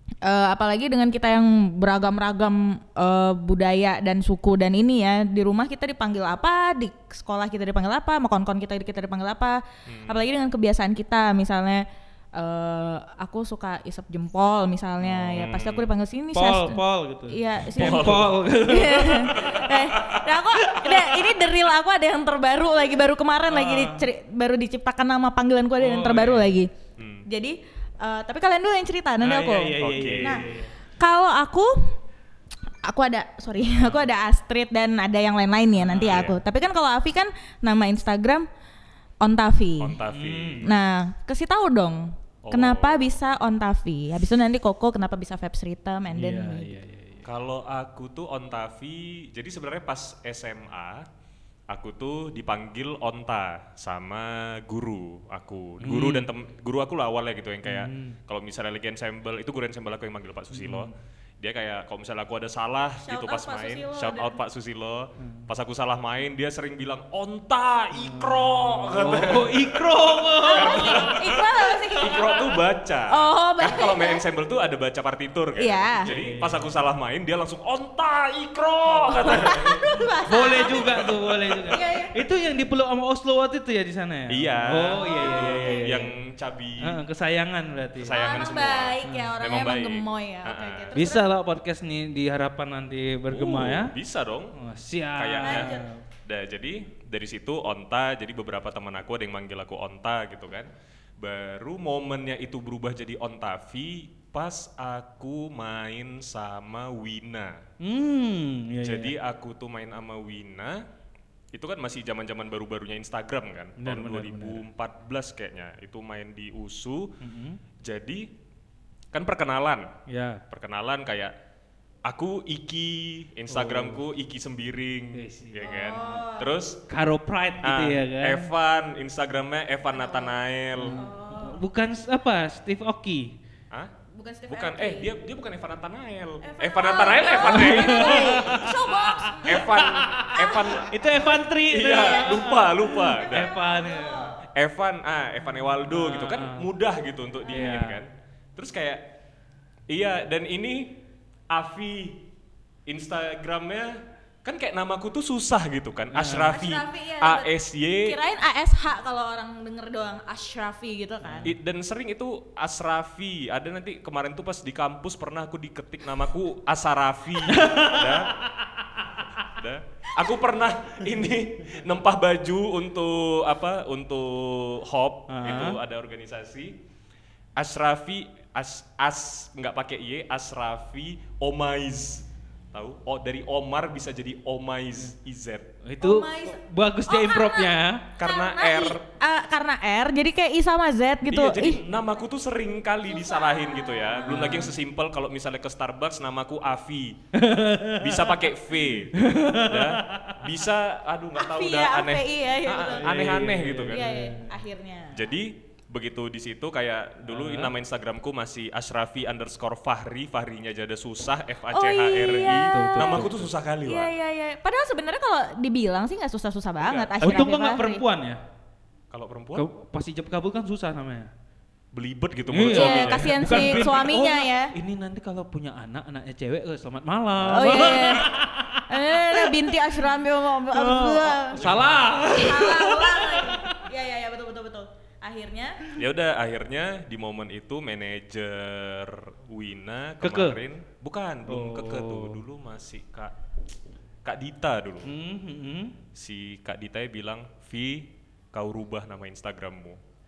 Eh, apalagi dengan kita yang beragam-ragam eh, budaya dan suku dan ini ya di rumah kita dipanggil apa di sekolah kita dipanggil apa sama konkon kita kita dipanggil apa Hmm. apalagi dengan kebiasaan kita misalnya eh, aku suka isep jempol misalnya ya pasti aku dipanggil sini Hmm. Pol, Syas- pol gitu. iya sini Pol. eh, nah aku, nah, ini the real aku ada yang terbaru lagi baru kemarin lagi diceri- baru diciptakan nama panggilan aku ada Ah. yang Oh, terbaru iya. lagi. Hmm. Jadi eh, tapi kalian dulu yang cerita nanti Ah, aku. iya, iya, iya, Oke. iya, Nah, iya. kalau aku aku ada sorry aku ada Astrid dan ada yang lain-lain ya nanti Ah, ya iya. aku. Tapi kan kalau Avi kan nama Instagram Ontavi. Ontavi. Nah, kasih tahu dong. Oh. Kenapa bisa Ontavi? Habis itu nanti Koko kenapa bisa Vibes Rhythm and then Iya, me. iya, iya. Kalau aku tuh Ontavi, jadi sebenarnya pas SMA aku tuh dipanggil Onta sama guru aku, guru dan tem guru aku lah awalnya gitu yang kayak kalau misalnya lagi ensemble itu guru ensemble aku yang manggil Pak Susilo. Dia kayak kalau misalnya aku ada salah Shout gitu out pas Pak main, Susilo shout dan- out Pak Susilo. Pas aku salah main dia sering bilang Onta Ikro. Oh, ikro. Apa sih? Iqbal apa sih? Ikro tuh baca. Oh, Kan baca. kalau main ensemble tuh ada baca partitur kan. Iya. Jadi pas aku salah main dia langsung onta Oh. ikro katanya. Aduh, bahasa boleh juga tuh, boleh juga. Iya, iya. Itu yang dipeluk sama Oslo waktu itu ya di sana ya? Iya. Oh, iya iya iya. iya, iya. Yang cabi Ah, kesayangan berarti. ya. Kesayangan. Sayangan emang semua. Hmm, baik ya orangnya Memang emang, baik. gemoy ya. Oke, Ah, oke. ah. Terus- Bisa lah podcast ini diharapkan nanti bergema Uh, ya. Bisa dong. Oh, siap. Kayaknya. Lanjut. Nah, jadi dari situ onta, jadi beberapa teman aku ada yang manggil aku onta gitu kan. Baru momennya itu berubah jadi ontavi pas aku main sama Wina. Hmm, iya, iya. Jadi aku tuh main sama Wina, itu kan masih zaman-zaman baru-barunya Instagram kan, Benar, tahun benar, 2014 kayaknya. Itu main di USU. Mm-hmm. Jadi kan perkenalan, ya. perkenalan kayak aku Iki, Oh. Instagramku Iki Sembiring, Yes, ya kan. Terus Karo Pride gitu ah, ya kan. Evan, Instagramnya Evan Oh. Nathanael. Bukan s- apa? Steve Oki. Hah? bukan Steve Bukan, Aoki. eh dia dia bukan Evan Nathanael. Evan Nathanael, Evan Showbox. Evan Evan Itu Evan Tri. itu. Iya, lupa, lupa. Nah, Evan. ya. Evan ah Evan Ewaldo gitu kan mudah gitu untuk diinin Iya. kan Terus kayak iya dan ini Avi Instagramnya kan kayak namaku tuh susah gitu kan Ashrafi, Ashrafi, iya, A dapet. S Y Kirain ASH kalau orang denger doang Ashrafi gitu kan. I- dan sering itu Asrafi ada nanti kemarin tuh pas di kampus pernah aku diketik namaku Asarafi ada ada aku pernah ini nempah baju untuk apa untuk hop Ah. itu ada organisasi Asrafi as as nggak pakai y Asrafi Omais tahu oh dari Omar bisa jadi Omais iz Itu Oh my- bagus dia Oh, improvnya. Karena R. I- ah, karena R jadi kayak I sama Z gitu. Iya, jadi Ih, namaku tuh sering kali disalahin gitu ya. Belum lagi yang sesimpel kalau misalnya ke Starbucks namaku Avi. Bisa pakai V. ya. Bisa aduh nggak tahu Avi udah ya, aneh. AVI ya, iya, Ah, betul. Aneh-aneh Iya, gitu kan. iya, iya, akhirnya. Jadi begitu di situ kayak dulu Uh-huh. nama Instagramku masih Ashrafi underscore Fahri, Fahrinya aja ada susah F A C H R Oh, I. iya. Betul, betul, Namaku betul. tuh susah kali, Iya Wak. iya iya. Padahal sebenarnya kalau dibilang sih nggak susah-susah banget. Nggak. Ashrafi Untung kok nggak Fahri. perempuan ya. Kalau perempuan Kau- Pas ijab kabul kan susah namanya. belibet gitu mulut Iya, suaminya. kasihan Bukan si bin- suaminya oh, ya. Ini nanti kalau punya anak, anaknya cewek, eh, selamat malam. Oh iya. iya. Eh, binti Ashrafi mau Salah. salah ulang lagi. Iya iya iya betul betul betul. Akhirnya ya udah akhirnya di momen itu manajer Wina Keke? kemarin bukan belum Oh. keke tuh dulu masih kak kak Dita dulu Hmm, hmm, hmm. si kak Dita ya bilang Vi kau rubah nama Instagrammu